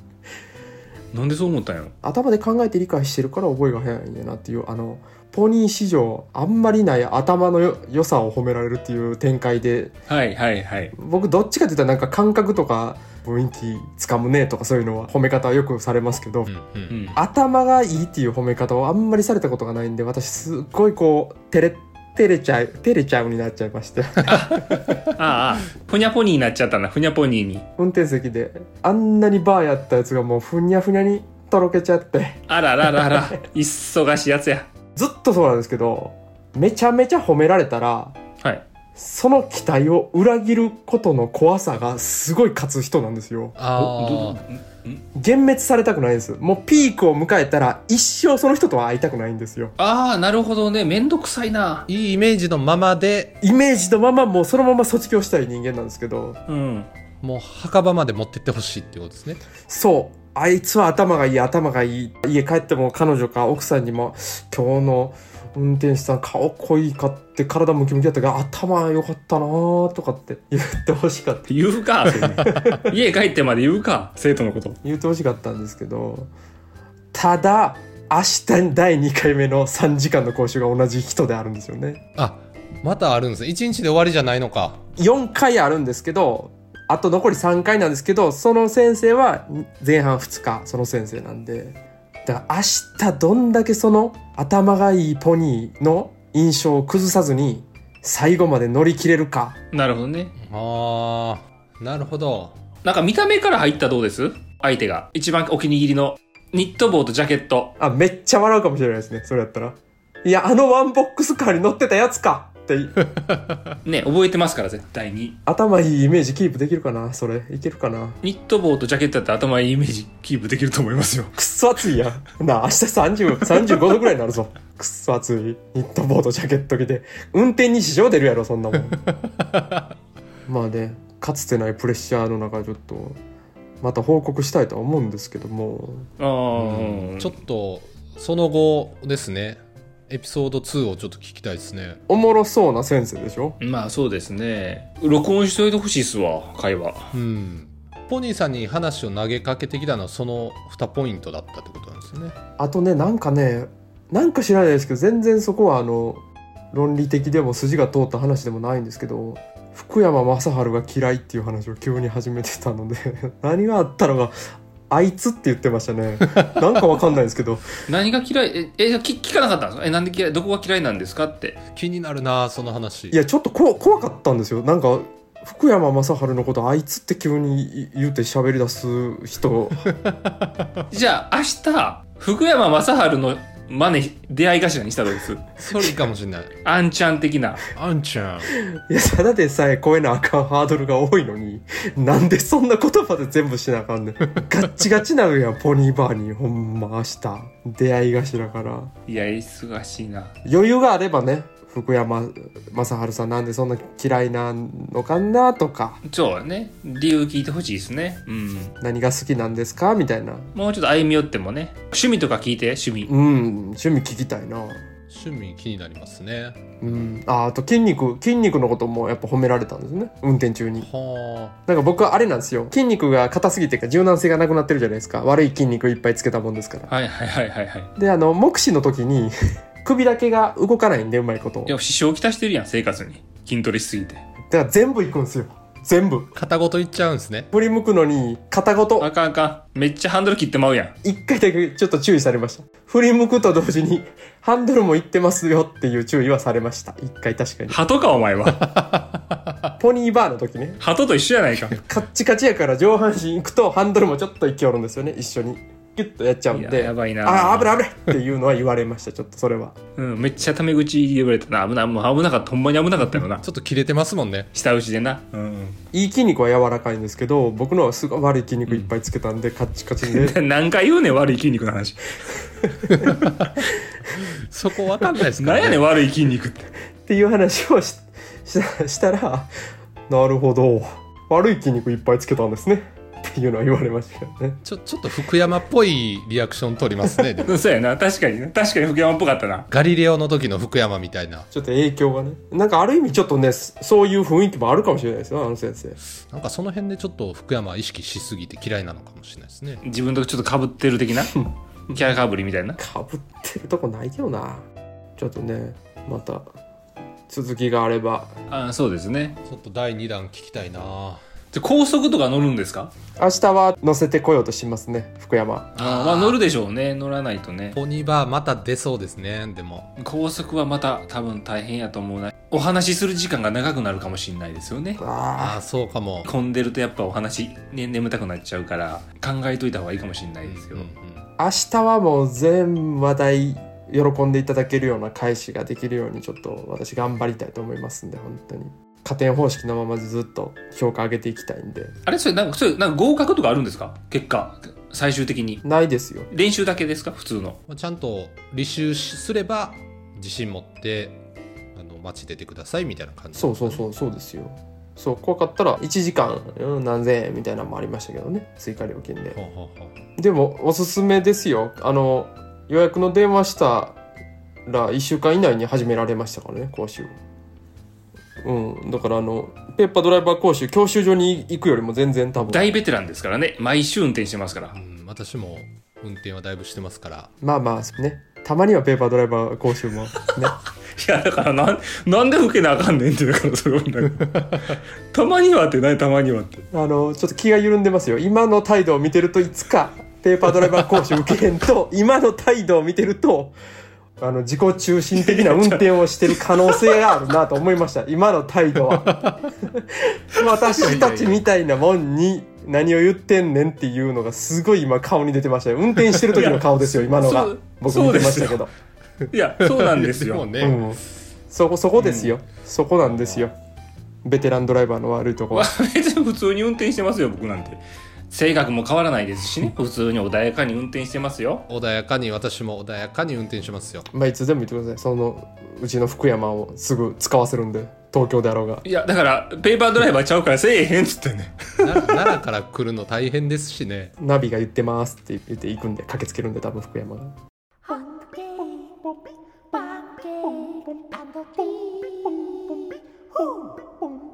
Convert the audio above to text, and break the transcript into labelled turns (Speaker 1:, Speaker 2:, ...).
Speaker 1: なんでそう思ったんやろ
Speaker 2: 頭で考えて理解してるから覚えが早いんやなっていうあのポニー史上あんまりない頭のよ良さを褒められるっていう展開で
Speaker 1: はいはいはい
Speaker 2: 僕どっちかって言ったらなんか感覚とか雰囲気つかむねとかそういうのは褒め方はよくされますけど、
Speaker 3: うんう
Speaker 1: うんん
Speaker 2: 頭がいいっていう褒め方をあんまりされたことがないんで私すっごいこう照れ照れちゃう照れちゃうになっちゃいまして
Speaker 1: ああふにゃポニーになっちゃったなふにゃポニーに
Speaker 2: 運転席であんなにバーやったやつがもうふにゃふにゃにとろけちゃって
Speaker 1: あららら ら忙しいやつや
Speaker 2: ずっとそうなんですけどめちゃめちゃ褒められたら
Speaker 1: はい
Speaker 2: その期待を裏切ることの怖さがすごい勝つ人なんですよ。
Speaker 3: ああ
Speaker 2: 幻滅されたくないんですもうピークを迎えたら一生その人とは会いたくないんですよ
Speaker 1: ああなるほどねめんどくさいない
Speaker 3: いイメージのままで
Speaker 2: イメージのままもうそのまま卒業したい人間なんですけど
Speaker 1: うん
Speaker 3: もう墓場まで持ってってほしいってことですね
Speaker 2: そうあいつは頭がいい頭がいい家帰っても彼女か奥さんにも今日の運転手さん顔濃いかって体ムキムキだったけど頭良かったなーとかって言ってほしかった
Speaker 1: 言うかそんな 家帰ってまで言うか生徒のこと
Speaker 2: 言ってほしかったんですけどただ明日に第2回目の3時間の講習が同じ人であるんですよね
Speaker 3: あまたあるんですね一日で終わりじゃないのか
Speaker 2: 4回あるんですけどあと残り3回なんですけどその先生は前半2日その先生なんでだから明日どんだけその頭がいいポニーの印象を崩さずに最後まで乗り切れるか
Speaker 1: なるほどね
Speaker 3: ああなるほど
Speaker 1: なんか見た目から入ったらどうです相手が一番お気に入りのニット帽とジャケット
Speaker 2: あめっちゃ笑うかもしれないですねそれやったらいやあのワンボックスカーに乗ってたやつかって
Speaker 1: ね覚えてますから絶対に
Speaker 2: 頭いいイメージキープできるかなそれいけるかな
Speaker 1: ニット帽とジャケットだったら頭いいイメージキープできると思いますよ
Speaker 2: くっそ暑いやん。なあ、明日30 35度ぐらいになるぞ。くっそ暑い。ニットボードジャケット着て。運転に支障出るやろ、そんなもん。まあね、かつてないプレッシャーの中、ちょっと、また報告したいとは思うんですけども、
Speaker 1: あー
Speaker 3: ちょっとその後ですねエピソード2をちょっと聞きたいですね
Speaker 2: おもろそうな先生でしょ
Speaker 1: まあそうですね録音しといてほしいっすわ会話
Speaker 3: うんポニーさんに話を投げかけてきたのはその2ポイントだったってことなんですね
Speaker 2: あとね、なんかね、なんか知らないですけど、全然そこはあの、論理的でも筋が通った話でもないんですけど、福山雅治が嫌いっていう話を急に始めてたので、 何があったのか、あいつって言ってましたね。なんかわかんないんですけど、
Speaker 1: 何が嫌いええ聞聞かなかったんですかえなんで嫌いどこが嫌いなんですかって
Speaker 3: 気になるなその話
Speaker 2: いや、ちょっとこ怖かったんですよ。なんか、福山雅治のことあいつって急に言うて喋り出す人、
Speaker 1: じゃあ明日福山雅治の真似出会い頭にしたらどうです
Speaker 3: それいいかもしれない
Speaker 1: あんちゃん的な
Speaker 3: あんちゃん
Speaker 2: いや、ただでさえ超えなあかんハードルが多いのに、なんでそんな言葉で全部しなあかんねん。ガッチガチなのやん、ポニーバーに。ほんま明日。出会い頭から。
Speaker 1: いや忙しいな
Speaker 2: 余裕があればね、福山雅治さんなんでそんな嫌いなのかなとか、
Speaker 1: そうだね理由聞いてほしいですねうん
Speaker 2: 何が好きなんですかみたいな。
Speaker 1: もうちょっと歩み寄ってもね趣味とか聞いて趣味
Speaker 2: うん、趣味聞きたいな。
Speaker 3: 趣味気になりますね
Speaker 2: うん、ああと筋肉筋肉のこともやっぱ褒められたんですね運転中に
Speaker 3: はあ
Speaker 2: なんか僕はあれなんですよ筋肉が硬すぎてか柔軟性がなくなってるじゃないですか悪い筋肉いっぱいつけたもんですから
Speaker 1: はいはいはいはいはい
Speaker 2: であの目視の時に 首だけが動かないんでうまいこと
Speaker 1: いや支障をきたしてるやん生活に筋トレしすぎて
Speaker 2: だから全部いくんですよ全部。
Speaker 3: 片ごといっちゃうんですね。
Speaker 2: 振り向くのに、片言、
Speaker 1: あかんあかん。めっちゃハンドル切ってまうやん。
Speaker 2: 一回だけちょっと注意されました。振り向くと同時に、ハンドルも行ってますよっていう注意はされました。一回確かに。
Speaker 1: 鳩か、お前 は。
Speaker 2: ポニーバーの時ね、
Speaker 1: 鳩と一緒やないか。
Speaker 2: カッチカチやから上半身行くとハンドルもちょっと行きおるんですよね、一緒に。ギュッとやっちゃう
Speaker 1: い
Speaker 2: ん
Speaker 1: や
Speaker 2: で。
Speaker 1: やばいな
Speaker 2: ああ、危ない危ないっていうのは言われました、ちょっとそれは。
Speaker 1: うん、めっちゃタメ口言われたな。危ない、もう危なかった。ほんまに危なかったよな。
Speaker 3: ちょっと切れてますもんね。
Speaker 1: 下打ちでな。うん。
Speaker 2: いい筋肉は柔らかいんですけど、僕のはすごい悪い筋肉いっぱいつけたんで、カッチカチで。
Speaker 1: 何回言うねん、悪い筋肉の話。
Speaker 3: そこわかんないですか
Speaker 1: な
Speaker 3: ら、
Speaker 1: んやねん、悪い筋肉って。
Speaker 2: っていう話をししたしたらなるほど悪い筋肉いっぱいつけたんですねっていうのは言われましたよね
Speaker 3: ちょ、ちょっと福山っぽいリアクション取りますね。でも
Speaker 1: うんそうやな。確かにな。確かに福山っぽかったな。
Speaker 3: ガリレオの時の福山みたいな。
Speaker 2: ちょっと影響がねなんかある意味ちょっとねそそういう雰囲気もあるかもしれないですよあの先生
Speaker 3: なんかその辺でちょっと福山は意識しすぎて嫌いなのかもしれないですね。
Speaker 1: 自分とちょっと被ってる的 な。キャラ被りみたいな。
Speaker 2: かぶってるとこないけどなちょっとねまた続きがあれば
Speaker 1: あそうですね。
Speaker 3: ちょっと第2弾聞きたいな
Speaker 1: じゃ高速とか乗るんですか
Speaker 2: 明日は乗せてこようとしますね福山
Speaker 1: あまあ乗るでしょうね。乗らないとね。
Speaker 3: ポニーバーまた出そうですね。でも。
Speaker 1: 高速はまた多分大変やと思うな。お話しする時間が長くなるかもしれないですよね。
Speaker 2: あ
Speaker 3: ああ、そうかも。
Speaker 1: 混んでるとやっぱお話、ね、眠たくなっちゃうから考えといた方がいいかもしれないです
Speaker 3: う
Speaker 1: よ。
Speaker 3: んうん
Speaker 2: あ明日はもう全話題喜んでいただけるような返しができるようにちょっと私頑張りたいと思いますんで本当に加点方式のままずっと評価上げていきたいんで
Speaker 1: あれそれなんか、それなんか合格とかあるんですか結果、最終的に。
Speaker 2: ないですよ
Speaker 1: 練習だけですか普通の。
Speaker 3: まあちゃんと履修しすれば自信持ってあの街出てくださいみたいな感じ
Speaker 2: そうそうそうそうですよそう怖かったら1時間、うん、何千円みたいなのもありましたけどね追加料金で
Speaker 3: ほうほうほう
Speaker 2: でもおすすめですよあの予約の電話したら1週間以内に始められましたからね講習うんだからあのペーパードライバー講習教習所に行くよりも全然多分
Speaker 1: 大ベテランですからね。毎週運転してますから
Speaker 3: う。ん、私も運転はだいぶしてますから
Speaker 2: まあまあねたまにはペーパードライバー講習もね
Speaker 1: いや、だからなん、なんで受けなあかんねんって、だからすごいなん かたまにはって何、たまにはって。
Speaker 2: あのちょっと気が緩んでますよ今の態度を見てるといつかペーパードライバー講習受けへんと今の態度を見てるとあの自己中心的な運転をしてる可能性があるなと思いました今の態度は 私たちみたいなもんに何を言ってんねんっていうのがすごい今顔に出てましたよ運転してる時の顔ですよ今のが
Speaker 1: そう
Speaker 2: 僕見てましたけど
Speaker 1: いや、そうなんです
Speaker 3: でも
Speaker 1: よ。
Speaker 3: ね、
Speaker 2: うん、そこそこですよ、そこなんですよベテランドライバーの悪いとこは
Speaker 1: 別に普通に運転してますよ、僕なんて。性格も変わらないです しね。普通に穏やかに運転してますよ。
Speaker 3: 穏やかに私も穏やかに運転しますよ
Speaker 2: まあ、いつでも言ってくださいそのうちの福山をすぐ使わせるんで東京であろうが
Speaker 1: いや、だから、ペーパードライバーちゃうからせえへんっつってね。
Speaker 3: な 奈良から来るの大変ですしね
Speaker 2: ナビが言ってますって言って行くんで駆けつけるんで多分福山が